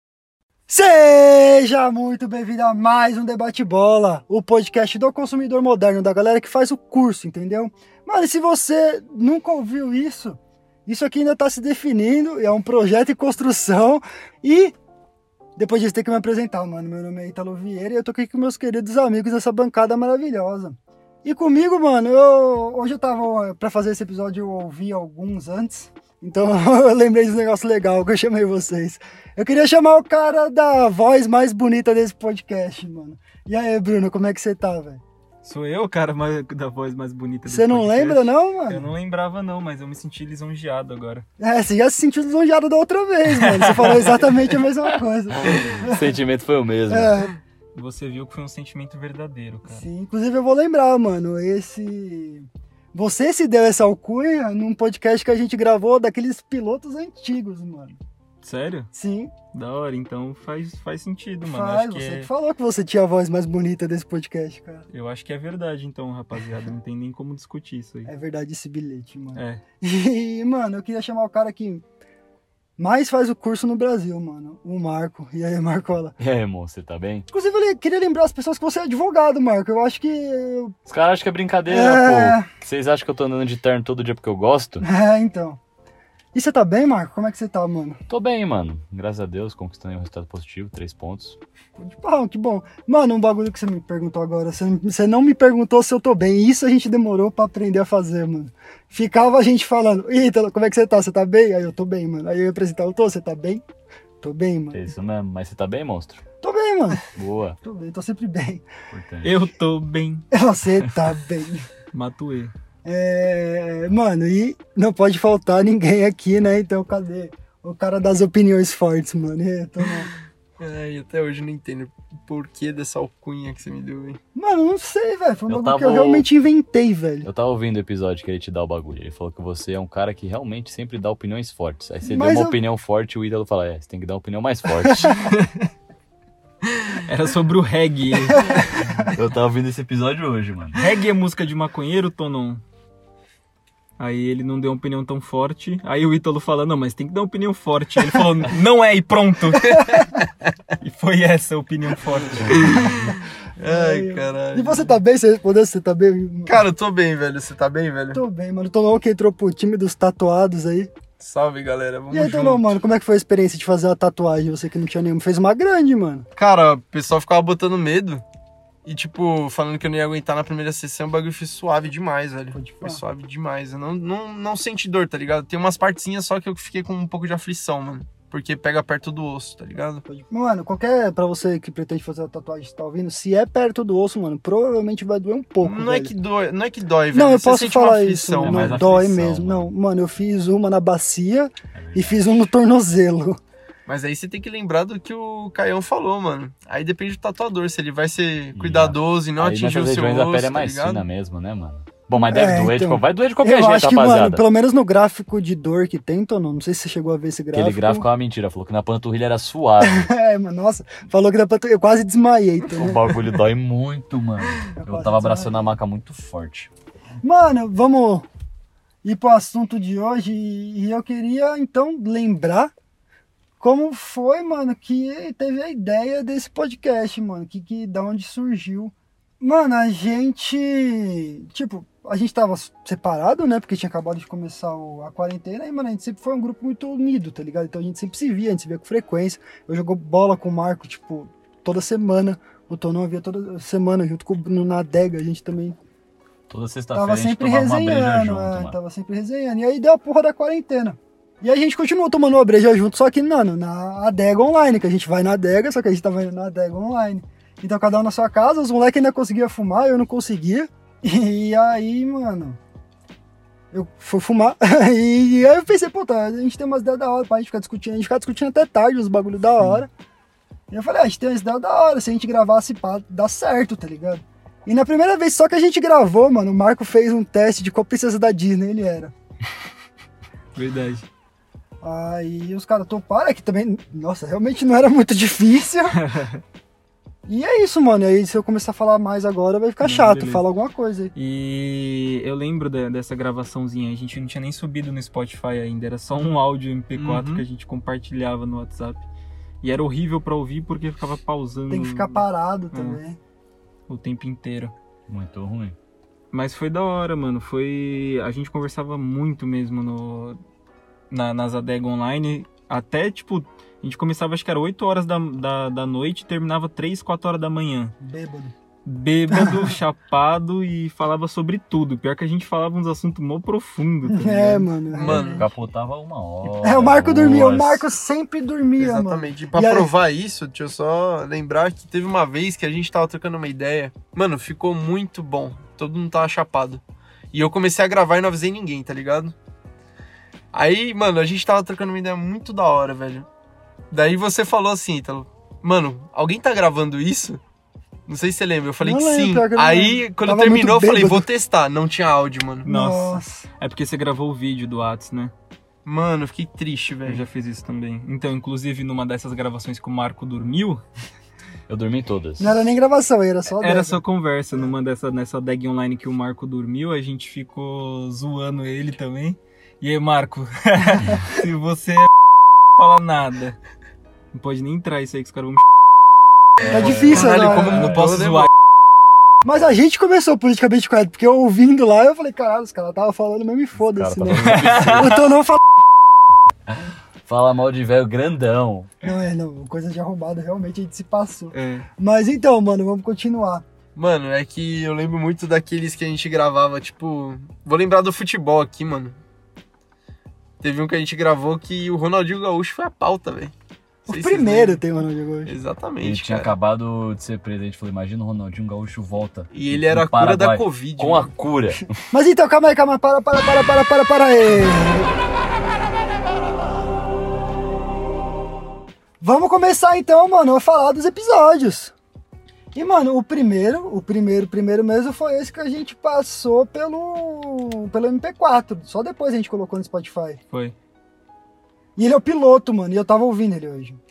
Seja muito bem-vindo a mais um Debate Bola, o podcast do consumidor moderno, da galera que faz o curso, entendeu? Mano, e se você nunca ouviu isso, isso aqui ainda tá se definindo, é um projeto em construção e depois disso tem que me apresentar, mano. Meu nome é Italo Vieira e eu tô aqui com meus queridos amigos nessa bancada maravilhosa. E comigo, mano, eu, hoje eu tava ó, pra fazer esse episódio, eu ouvi alguns antes. Então eu lembrei de um negócio legal que eu chamei vocês. Eu queria chamar o cara da voz mais bonita desse podcast, mano. E aí, Bruno, como é que você tá, velho? Sou eu, cara, mais- da voz mais bonita desse Você não podcast. lembra, não, mano? Eu não lembrava, não, mas eu me senti lisonjeado agora. É, você já se sentiu lisonjeado da outra vez, mano. Você falou exatamente a mesma coisa. O sentimento foi o mesmo. É, Você viu que foi um sentimento verdadeiro, cara. sim. Inclusive, eu vou lembrar, mano, esse. Você se deu essa alcunha num podcast que a gente gravou daqueles pilotos antigos, mano. Sério? Sim, Da hora, então faz, faz sentido, mano. faz. acho que Você é- que falou que você tinha a voz mais bonita desse podcast, cara. Eu acho que é verdade, então, rapaziada. Não tem nem como discutir isso aí. É verdade esse bilhete, mano. É. E, mano, eu queria chamar o cara que mais faz o curso no Brasil, mano. O Marco. E aí, Marcola? E aí, irmão, você tá bem? Inclusive, eu le- queria lembrar as pessoas que você é advogado, Marco. Eu acho que. eu- Os caras acham que é brincadeira, É. pô. Vocês acham que eu tô andando de terno todo dia porque eu gosto? É, então. E você tá bem, Marco? Como é que você tá, mano? Tô bem, mano. Graças a Deus, conquistando um resultado positivo, três pontos. Tipo, ah, que bom. Mano, um bagulho que você me perguntou agora. Você, você não me perguntou se eu tô bem. e Isso a gente demorou pra aprender a fazer, mano. Ficava a gente falando, Ítalo, como é que você tá? Você tá bem? Aí eu tô bem, mano. Aí eu ia apresentar, eu tô, você tá bem? Tô bem, É mano. isso mesmo. Mas você tá bem, monstro? Tô bem, mano. Boa. Tô bem, tô sempre bem. Importante. Eu tô bem. Você tá bem. Matuê. É, mano, e não pode faltar ninguém aqui, né? Então cadê o cara das opiniões fortes, mano? É, tô não. Ai, até hoje eu não entendo o porquê dessa alcunha que você me deu, hein? Mano, não sei, velho. Foi um Eu bagulho tava- que eu realmente inventei, velho. Eu tava ouvindo o episódio que ele te dá o bagulho. Ele falou que você é um cara que realmente sempre dá opiniões fortes. Aí você Mas deu uma eu- opinião forte e o ídolo fala: É, você tem que dar uma opinião mais forte. Era sobre o reggae. eu tava ouvindo esse episódio hoje, mano. reggae é música de maconheiro, Tonon? Aí ele não deu uma opinião tão forte. Aí o Ítalo fala, não, mas tem que dar uma opinião forte. Ele falou, não é e pronto. e foi essa a opinião forte. Ai, Ai, caralho. E você tá bem? Você respondeu se você tá bem? Cara, eu tô bem, velho. Você tá bem, velho? Tô bem, mano. Tô que entrou pro time dos tatuados aí. Salve, galera. Vamos e aí, junto. Tonão, mano, como é que foi a experiência de fazer uma tatuagem? Você que não tinha nenhuma. Fez uma grande, mano. Cara, o pessoal ficava botando medo. E, tipo, falando que eu não ia aguentar na primeira sessão, o bagulho foi suave demais, velho. Pode Foi falar. suave demais. Eu não, não, não senti dor, tá ligado? Tem umas partezinhas só que eu fiquei com um pouco de aflição, mano. Porque pega perto do osso, tá ligado? Pode- Mano, qualquer. Pra você que pretende fazer uma tatuagem que tá ouvindo, se é perto do osso, mano, provavelmente vai doer um pouco. não, velho. é que dói, não é que dói, velho. Não, eu Você posso sente uma falar isso. né? aflição, É Não, mais mano. dói aflição, mesmo. mano. Não, mano, eu fiz uma na bacia e fiz um no tornozelo. Mas aí você tem que lembrar do que o Caião falou, mano. Aí depende do tatuador, se ele vai ser cuidadoso e não Aí atingir o nessas seu regiões osso, a pele é tá mais ligado? fina mesmo, né, mano? Bom, mas deve É, doer de então. qualquer- Vai doer de qualquer eu jeito, acho que, rapaziada. mano, pelo menos no gráfico de dor que tem, Tonon, não sei se você chegou a ver esse gráfico. Aquele gráfico é uma mentira. Falou que na panturrilha era suave. É, mano, nossa, falou que dá pra. tu- Eu quase desmaiei, então. o bagulho dói muito, mano. Eu quase tava abraçando a maca muito forte. Mano, vamos ir pro assunto de hoje e eu queria então lembrar como foi, mano, que teve a ideia desse podcast, mano, que, que da onde surgiu. Mano, a gente, tipo, a gente tava separado, né, porque tinha acabado de começar o- a quarentena e, mano, a gente sempre foi um grupo muito unido, tá ligado? Então a gente sempre se via, a gente se via com frequência. Eu jogo bola com o Marco, tipo, toda semana. O Tonão via toda semana junto com o Bruno na adega, a gente também Toda sexta-feira Tava a gente sempre tomava uma breja resenhando, junto, é, mano. tava sempre resenhando. E aí deu a porra da quarentena. E aí a gente continuou tomando uma breja junto, só que, mano, na adega online, que a gente vai na adega, só que a gente tava indo na adega online. Então cada um na sua casa, os moleques ainda conseguiam fumar, eu não conseguia. E aí, mano, eu fui fumar. E aí eu pensei, puta, a gente tem umas ideias da hora pra gente ficar discutindo. A gente ficava discutindo até tarde os bagulho da hora. E eu falei, ah, a gente tem umas ideias da hora, se a gente gravasse pá, dá certo, tá ligado? E na primeira vez só que a gente gravou, mano, o Marco fez um teste de qual princesa da Disney ele era. Verdade. Aí os caras toparam, é que também, nossa, realmente não era muito difícil. E é isso, mano. E aí, se eu começar a falar mais agora, vai ficar Não, chato. beleza. Fala alguma coisa aí. E eu lembro de- dessa gravaçãozinha, a gente não tinha nem subido no Spotify ainda, era só um áudio MP4 Uhum. que a gente compartilhava no WhatsApp. E era horrível pra ouvir porque ficava pausando Tem que ficar Hum. parado também. o tempo inteiro. Muito ruim. Mas foi da hora, mano. Foi. A gente conversava muito mesmo no... na, nas adegas online. Até tipo, a gente começava acho que era 8 horas da, da, da noite e terminava 3, 4 horas da manhã. Bêbado. bêbado, chapado e falava sobre tudo. Pior que a gente falava uns assuntos mó profundo. tá É, ligado? mano. Mano, Capotava uma hora. É, o Marco dormia. O duas. Marco sempre dormia, mano. Exatamente. E pra E aí- provar isso, deixa eu só lembrar que teve uma vez que a gente tava trocando uma ideia. Mano, ficou muito bom. Todo mundo tava chapado. E eu comecei a gravar e não avisei ninguém, tá ligado? Aí, mano, a gente tava trocando uma ideia muito da hora, velho. Daí você falou assim, Ítalo, mano, alguém tá gravando isso? Não sei se você lembra, eu falei Não que lembro, sim. pior que eu não Aí, lembro. quando Tava terminou, eu muito falei, bêbado. vou testar. Não tinha áudio, mano. Nossa. É porque você gravou o vídeo do Atos, né? Mano, eu fiquei triste, Eu velho. já fiz isso também. Então, inclusive, numa dessas gravações que o Marco dormiu, Eu dormi em todas. Não era nem gravação, era só. era dessa. só conversa. Numa dessa, nessa dag online que o Marco dormiu, a gente ficou zoando ele também. E aí, Marco, se você é fala nada. Não pode nem entrar isso aí que os caras vão me É difícil Caralho, agora. como eu não posso Eu zoar. Mas a gente começou politicamente correto, porque eu ouvindo lá, eu falei, caralho, os caras tava falando mesmo e foda-se, né? Cara, tá falando- Eu tô não falando. Fala mal de velho grandão. Não, é, não, coisa de arrombado, realmente a gente se passou. É. Mas então, mano, vamos continuar. Mano, é que eu lembro muito daqueles que a gente gravava, tipo. Vou lembrar do futebol aqui, mano. Teve um que a gente gravou que o Ronaldinho Gaúcho foi a pauta, velho. O Não sei se vocês primeiro lembram. tema no jogo hoje. Exatamente. Ele tinha cara. acabado de ser presidente. Falei, imagina o Ronaldinho Gaúcho volta. E ele era a No cura da Paraguai. Covid. Com a mano. cura. Mas então, calma aí, calma aí, para, para, para, para, para, para aí. Vamos começar então, mano, a falar dos episódios. E, mano, o primeiro, o primeiro, primeiro mesmo foi esse que a gente passou pelo, pelo MP4. Só depois a gente colocou no Spotify. Foi. E ele é o piloto, mano, e eu tava ouvindo ele hoje.